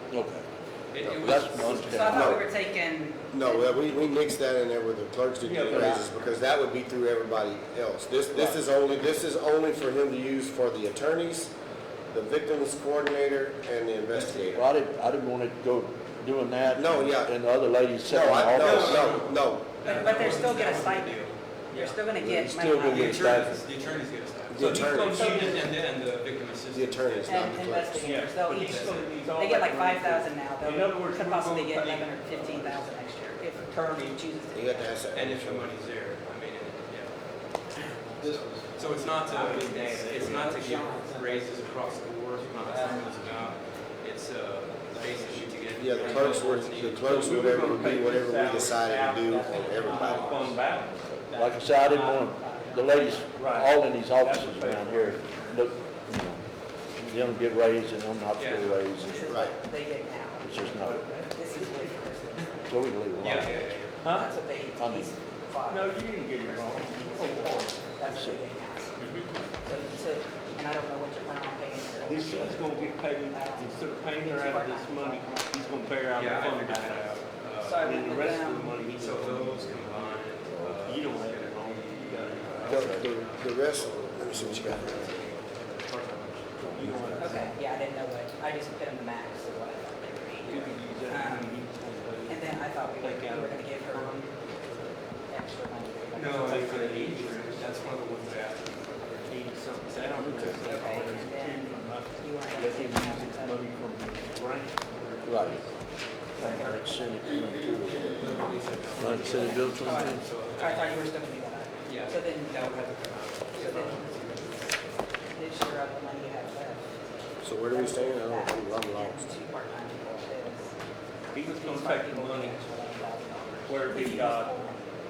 Okay. It- it That's was- one So I thing. thought we were taking. No, that- we, we mixed that in there with the clerks didn't get the raises because that would be through everybody else. This, this is only, this is only for him to use for the attorneys, the victims coordinator, and the investigator. Well, I didn't, I didn't want to go doing that. No, yeah. And the other ladies No, sitting in I, the office. no, no, no. But, but they're still gonna stipend, Yeah. they're still gonna They're get money still out gonna of The it. get- attorneys, the attorneys get a stipend. The So each attorneys. code unit and then the victim assistance. The attorneys. Yeah. And investigators, they'll But each, he's gonna use all they get that like money. five thousand now, In other they'll words, could we're possibly gonna get pay- eleven or fifteen thousand next year, if Attorney. attorney chooses to. You got to ask that. And if the money's there, I mean, it- yeah. This was, So it's not to, it's, it's not to give raises across the board, it's not something it's about, it's, uh, basically to get. Yeah, the clerks were, the clerks, whatever would be, whatever we decided to do on everybody. Fund balance. Like I said, I didn't want the ladies, all in these offices around here, look, you know, them get raised and them not get Yeah. raised. This is Right. what they get now, It's just not, this is what, so we leave it alone. Yeah, yeah, yeah, yeah. Huh? that's what they, I mean- he's five. No, you didn't get it wrong. That's what they get now. So, so- and I don't know what you're planning on paying. This, he's gonna get paid, instead of paying her out of this money, he's gonna pay her out Yeah, of I fund figured that out. balance. Uh, So- And then the rest of the money, he's So gonna, those combined. uh, you don't have it wrong, you got it. The, the- the rest, let me see what you got. Okay, yeah, I didn't know what, I just put in the max of what I thought they were You eating. can use that money. And then I thought we were, we were gonna give her extra money. No, I think for the age group, that's one of the ones I asked them for. Eighty something, so I don't know. Okay, and then you weren't gonna give me That's that money money. from the grant. Right. Like Senate, you know, like Senate Bill So I 22. I thought you were still gonna do that. Yeah. So then, That would have to come out. so then, this year of the money you have left. So where do we stand? I don't, I'm- I'm That's lost. two part-time people, is. He was gonna take the money where he got,